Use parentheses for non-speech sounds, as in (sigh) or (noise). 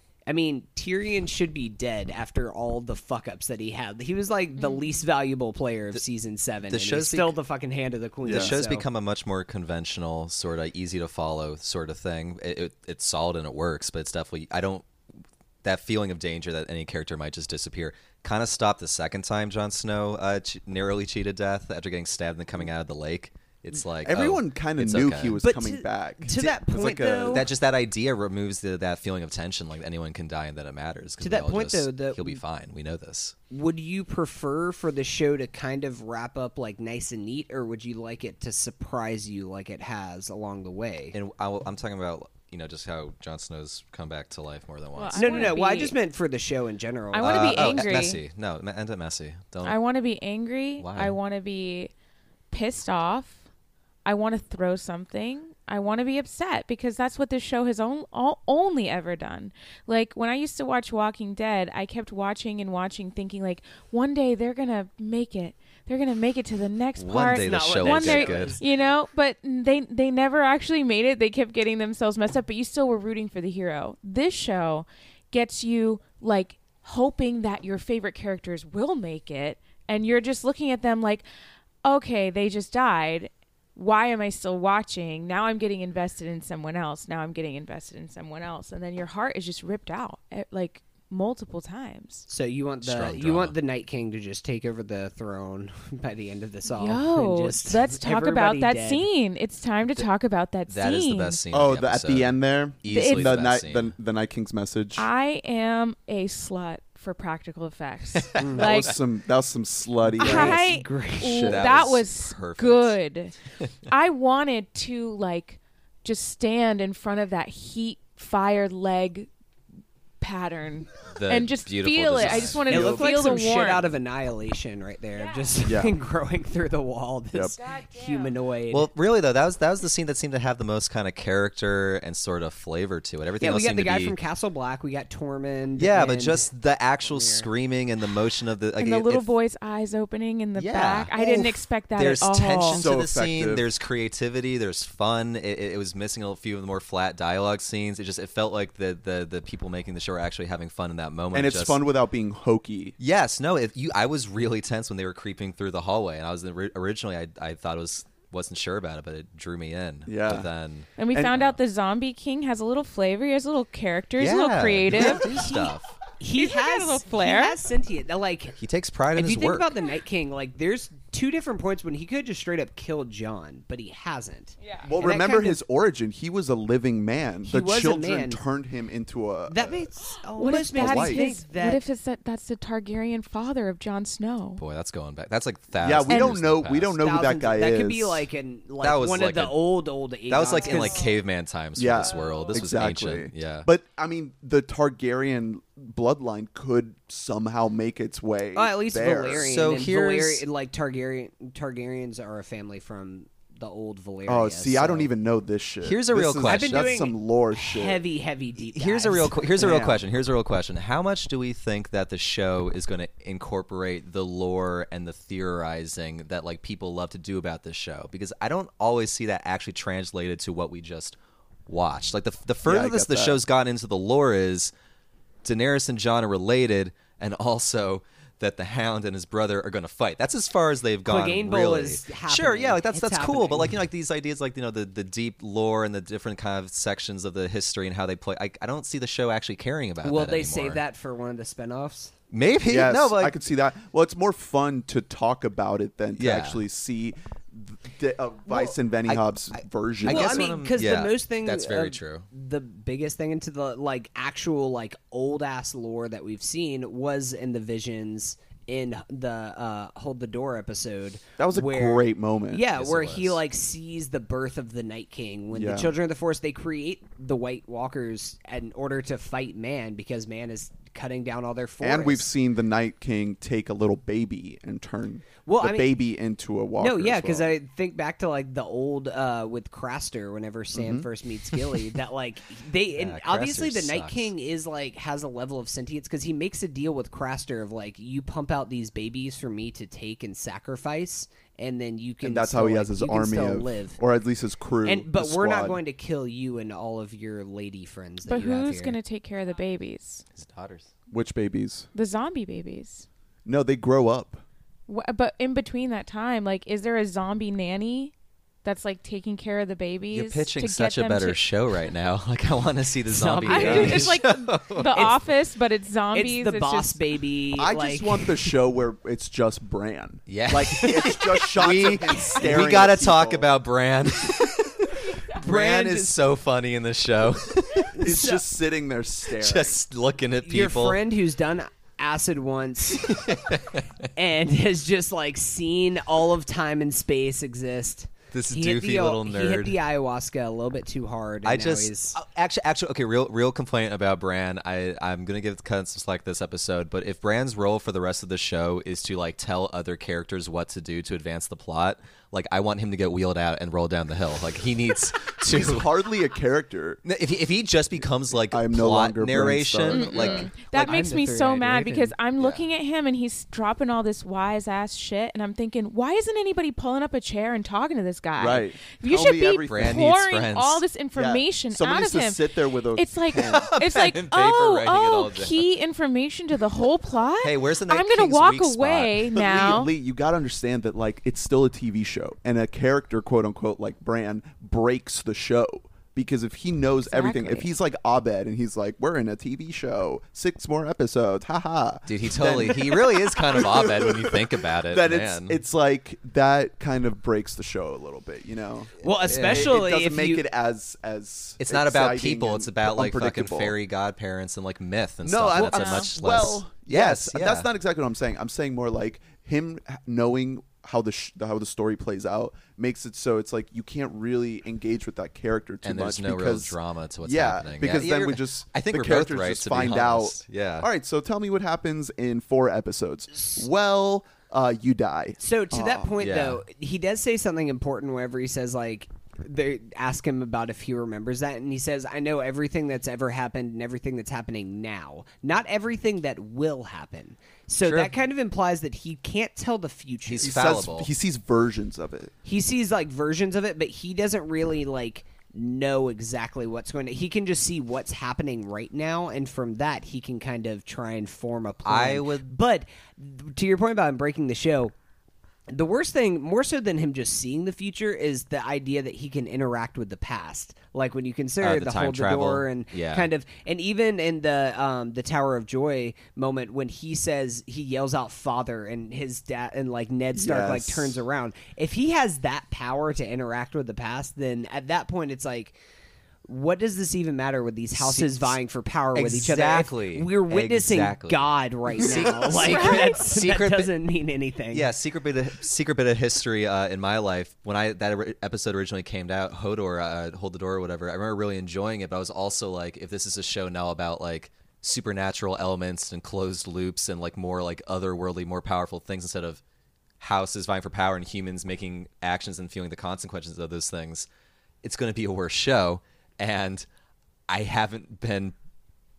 I mean, Tyrion should be dead after all the fuck ups that he had. He was like the least valuable player of season seven. the and he's show's bec- still the fucking hand of the queen. The show's so- become a much more conventional, sort of easy to follow sort of thing. It, it, it's solid and it works, but it's definitely I don't that feeling of danger that any character might just disappear. Kind of stopped the second time Jon Snow uh, che- narrowly cheated death after getting stabbed and coming out of the lake. Mm. It's like oh, Everyone kind of it's knew okay. he was But coming to- back. to that It's point, like a- though- that just that idea removes the, that feeling of tension, like anyone can die and that it matters. 'cause To we that all point, just- though, that- he'll be fine. We know this. would you prefer for the show to kind of wrap up like nice and neat or would you like it to surprise you like it has along the way And I, am talking about you know just how Jon Snow's come back to life more than once. I no no wanna no well i be- just meant for the show in general I wanna be oh, angry. messy. No, me- end it messy. Don't. I want to be angry. Why? I want to be pissed off. I want to throw something. I want to be upset because that's what this show has on, all, only ever done. Like when I used to watch Walking Dead, I kept watching and watching, thinking like, one day they're gonna make it. They're gonna make it to the next One part. day the Not what show they will one get day, good. (laughs) you know. But they they never actually made it. They kept getting themselves messed up. But you still were rooting for the hero. This show gets you like hoping that your favorite characters will make it, and you're just looking at them like, okay, they just died. Why am I still watching? Now I'm getting invested in someone else. Now I'm getting invested in someone else, and then your heart is just ripped out eh, like multiple times. so you want the Strong you drama. want the night king to just take over the throne (laughs) by the end of this all Yo, and just let's talk about everybody that dead. scene. It's time to talk about that That scene. is the best scene. oh, of the the, at the episode. end there, Easily the the night, best the, scene. the Night King's message. I am a slut for practical effects. that like was some that was some slutty. ass. I, Great ooh, shit. that, That was, was perfect. good. I wanted to like just stand in front of that heat fire leg pattern The and just beautiful feel it. I design. just wanted It to looked feel like the some warmth. shit out of Annihilation right there, of just (laughs) Yeah. something growing through the wall. This humanoid. Well, really though, that was that was the scene that seemed to have the most kind of character and sort of flavor to it. Everything yeah, we else got seemed the to guy be- from Castle Black. We got Tormund. yeah, but and- just the actual screaming and the motion of the like, and the it- little it- boy's eyes opening in the Yeah. back. I didn't Oof. expect that There's at all. tension So to the effective. scene. There's creativity. There's fun. It, it, it was missing a few of the more flat dialogue scenes. It just it felt like the the, the people making the show were actually having fun in that moment. and it's just- fun without being hokey. Yes, no. If you, I was really tense when they were creeping through the hallway, and I was ori- originally I, I thought it was wasn't sure about it, but it drew me in. Yeah. But then And we And- found out the zombie king has a little flavor. He has a little character. He's a little Yeah, creative. do stuff. (laughs) he He's like a has little flair. He has sentient. Like He takes pride if in you his think work. about the Night King, like there's two different points when he could just straight up kill John, but he hasn't. Yeah. Well, And that remember kind of- his origin. He was a living man. He the was a children man. turned him into a. That makes Oh, What if almost makes that's me white. think his? that What if it's that, that's the Targaryen father of Jon Snow? Boy, that's going back. That's like thousands. yeah, we of don't years in know. the We don't past. know who that thousands- guy is. That could be like in like That was one of like the a- old old. Aeons, That was like in like 'cause caveman times Yeah. for this world. This exactly. was ancient. Yeah, But I mean, the Targaryen bloodline could somehow make its way. Oh, at least there. Valerian. So and here's- Valerian, like Targaryen. Targaryens are a family from the old Valyria. Oh, see, I don't so even know this shit. Here's a This real is- question. I've been That's doing some lore shit. Heavy, heavy deep. here's a dives. real qu- here's a real Yeah. question. Here's a real question. How much do we think that the show is going to incorporate the lore and the theorizing that like people love to do about this show? Because I don't always see that actually translated to what we just watched. Like the the further I this get the that. show's gotten into the lore is Daenerys and Jon are related, and also. That the Hound and his brother are going to fight. That's as far as they've gone. Clegane Bowl really, is sure, yeah, like that's happening. that's It's cool. happening. But like you know, like these ideas, like you know, the the deep lore and the different kind of sections of the history and how they play. I, I don't see the show actually caring about. Will that they anymore. save that for one of the spinoffs? Maybe Yes, no, but I could see that. Well, it's more fun to talk about it than to Yeah. actually see the, uh, Vice and Benny I- Hobbs' version. I of Well, guess I it. what mean, I'm- because yeah, the most thing that's very uh, true. The biggest thing into the like actual like old ass lore that we've seen was in the visions in the uh hold the door episode. that was a where- great moment. Yeah, where it he was. like sees the birth of the Night King when Yeah. the children of the Forest they create the White Walkers in order to fight man because man is cutting down all their forests. And we've seen the Night King take a little baby and turn Well, the I mean- baby into a walker. No, yeah, because because I think back to like the old uh with Craster whenever Sam Mm-hmm. first meets (laughs) Gilly, that like they and Yeah, obviously the Craster Night sucks. King is like has a level of sentience because he makes a deal with Craster of like you pump out these babies for me to take and sacrifice, and then you can. and that's still, how he like, has his you can army still of, live. or at least his crew. and but his we're not squad. going to kill you and all of your lady friends. That But you have who's here. going to take care of the babies? His daughters. Which babies? The zombie babies. No, they grow up. Wh- but in between that time, like, is there a zombie nanny that's like taking care of the babies? You're pitching to such get them a better to- show right now. (laughs) Like I want to see the zombie. Zombie (laughs) I, baby. it's like the Office, but it's zombies. It's the boss just- baby. I like- just want the show where it's just Bran. Yeah. like (laughs) it's just shots of him staring. we gotta at people. talk about Bran. Bran Bran is just- so funny in the show. (laughs) He's just sitting there staring. just looking at people. your friend who's done acid (laughs) once and has just like seen all of time and space exist. This He hit the doofy o- little He hit nerd. the ayahuasca a little bit too hard. And I now he's- just uh, actually, actually, okay. Real, real complaint about Bran. I, I'm gonna give kind of some slack this episode, but if Bran's role for the rest of the show is to like tell other characters what to do to advance the plot, like I want him to get wheeled out and roll down the hill. Like he needs He's (laughs) to. hardly a character. If he, if he just becomes like I'm no plot longer narration, Bran Stark. like That Like, makes I'm the me so third-eyed mad raven. because I'm looking at him and he's dropping all this wise ass shit, and I'm thinking, why isn't anybody pulling up a chair and talking to this guy? Right. You Tell should me be everything. Brand needs pouring friends. all this Yeah. information Someone out needs of to him. sit there with a. It's like it's (laughs) Pen like and paper oh writing it all oh down. key information to the whole plot. Hey, where's the I'm Night gonna King's walk weak spot? (laughs) away But Lee- now. Lee, you got to understand that like it's still a TV show, and a character, quote unquote, like Bran breaks the show because if he knows everything, if Exactly. he's like Abed and he's like, "We're in a TV show, six more episodes, haha," dude, he totally, he really is kind of Abed when you think about (laughs) it. that man. it's it's like that kind of breaks the show a little bit, you know. well, especially it, it doesn't if make you, it as as It's not about exciting people. and It's about like fucking unpredictable. fairy godparents and like myth and No, stuff. I, and it's a I'm- much less. well, yes, yeah. that's not exactly what I'm saying. I'm saying more like him h- knowing how the sh- how the story plays out makes it so it's like you can't really engage with that character too and much there's no because real drama to what's yeah, happening. because then you're- we just I think the we're characters both right, just to be find out. honest. Yeah. All right, so tell me what happens in four episodes. Well, uh, you die. So to that point, yeah. though, he does say something important whenever he says like they ask him about if he remembers that, and he says, "I know everything that's ever happened and everything that's happening now, not everything that will happen." So Sure. that kind of implies that he can't tell the future. He's He fallible. says he sees versions of it. he sees like versions of it, but he doesn't really like know exactly what's going to he can just see what's happening right now and from that he can kind of try and form a plan I would- but to your point about him breaking the show the worst thing more so than him just seeing the future is the idea that he can interact with the past like when you consider Uh, the the, time hold travel. the door and Yeah. kind of and even in the um the tower of joy moment when he says he yells out father and his dad and like ned stark like Yes. turns around. If he has that power to interact with the past, then at that point it's like what does this even matter with these houses vying for power with each other? If Exactly. We're witnessing Exactly. God right (laughs) now. like that's, Secret that bit- doesn't mean anything. Yeah, secret bit of, secret bit of history uh, in my life. When I that ori- episode originally came out, Hodor, uh, Hold the Door or whatever, I remember really enjoying it, but I was also like, if this is a show now about like supernatural elements and closed loops and like more like otherworldly, more powerful things instead of houses vying for power and humans making actions and feeling the consequences of those things, it's going to be a worse show. And I haven't been